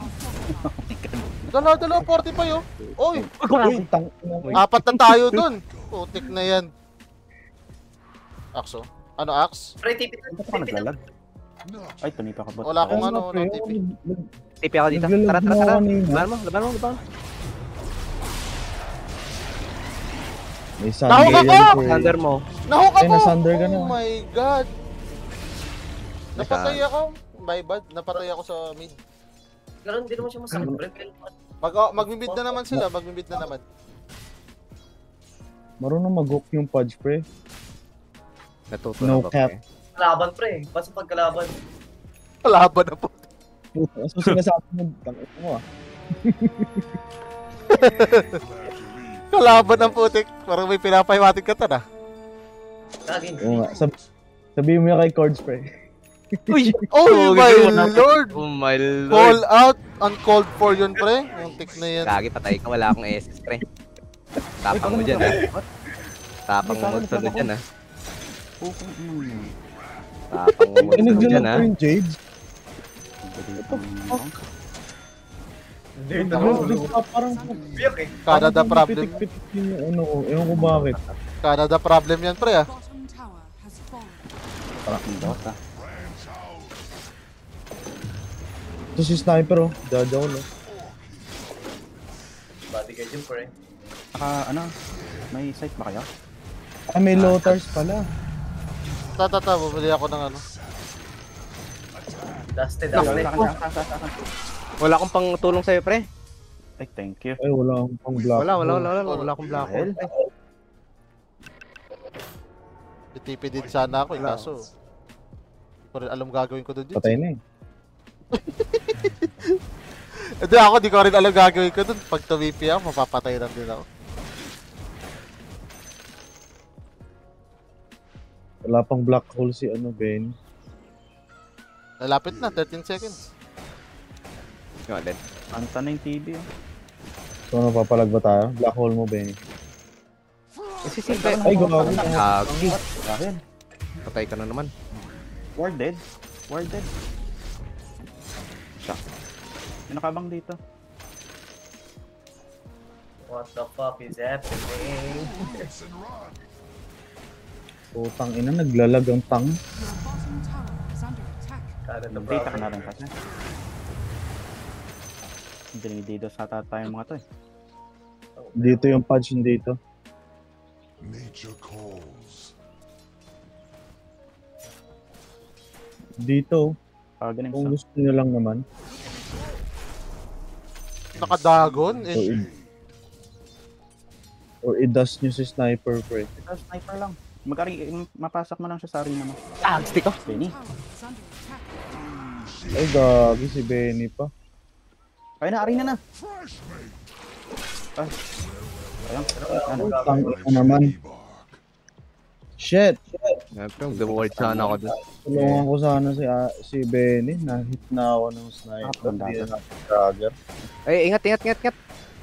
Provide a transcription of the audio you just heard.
Dala, dala, 40 pa yun. Oy, Uy, tang apat na tayo dun. Putik na yan. Axo? Ano, Ax? Pre, TP. Ba't ka naglalag? Ay, tunipa ka ba? Wala akong ano, na, pre. no, TP. TP ako dito. Tara, tara, na tara. ako. Laban mo, laban mo, laban mo. May sander ka! yan, pre. Sander mo. Nahuk Ay, ako! nasunder ka na. Oh my God! Napatay ako. My bad, napatay ako sa mid. Ganun, hindi naman siya masakit, pre. Mag oh, magmimid na naman sila, magmimid na naman. Marunong mag-hook yung pudge, pre. Natuto No na ba, cap. pre? Kalaban, pre. Basta pagkalaban. Kalaban na po. Puta, so sinasabi mo, tangin mo ah. Kalaban ng putik. Parang may pinapahiwatig ka ta na. Kagin. Oo nga, sa, Sabihin mo yung kay Chords, pre. Uy! Oh my lord! Oh my Call lord! out! Uncalled for yun, pre. Yung tick na yan. Kagi, patay ka. Wala akong SS, pre. Tapang mo dyan, ha? Tapang mo magsunod dyan, ha? Mm. Tapang mo nagdala dyan, ha? ko yung Jade. Hindi, Ano, tama. di ba parang... Biyak eh. Canada problem. Pitik-pitik yung ano ko. Ewan ko bakit. Canada problem yan, pre, ah. Parang yung Dota. Ito si Sniper, oh. Ko, no? Body ka dyan, pre. Saka ano, may site ba kayo? Ah, may Lotars pala. Tata, tata, bumili ako ng ano. Dusted, dusted. Wala akong pang tulong sa'yo, pre. Ay, thank you. Ay, wala akong pang black. Wala, wala, wala, wala. Wala akong black hole. TTP din sana ako, eh, kaso. Hindi ko rin alam gagawin ko doon. Patay na eh. Hindi ako, di ko rin alam gagawin ko doon. Pag tumipi ako, mapapatay lang din ako. Wala pang black hole si ano, Ben. Lalapit na, 13 seconds. Yung alin. Anta na yung TV. oh. So, ano, papalag ba tayo? Black hole mo, Ben. Kasi simple. Ay, gawa ko. Kagi. Dahil, Patay ka na naman. warded. Warded. Siya. May nakabang dito. What the fuck is happening? Putang ina, naglalag ang tang. Under attack. Canada Nag-data ka na rin kasi. Dinididos ata tayo mga to eh. Dito yung punch dito. Nature calls. Dito, Ah, ganun kung sa. gusto nyo lang naman. Nakadagon. Eh, i- or i-dust nyo si Sniper, pre. Ito, sniper lang. Magkari, mapasok mo lang siya sa arena mo. Ah, stick ko. Benny. Ay, gagi si Benny pa. Kaya na, arena na. Ay. Ayun. Ano? Tang ina naman. Shit! Siyempre, mag-reward sana ako dun. Tulungan ko sana si, ah, si Benny. Na-hit na ako ng sniper. Ah, Hindi na natin. Ay, ingat, ingat, ingat, ingat.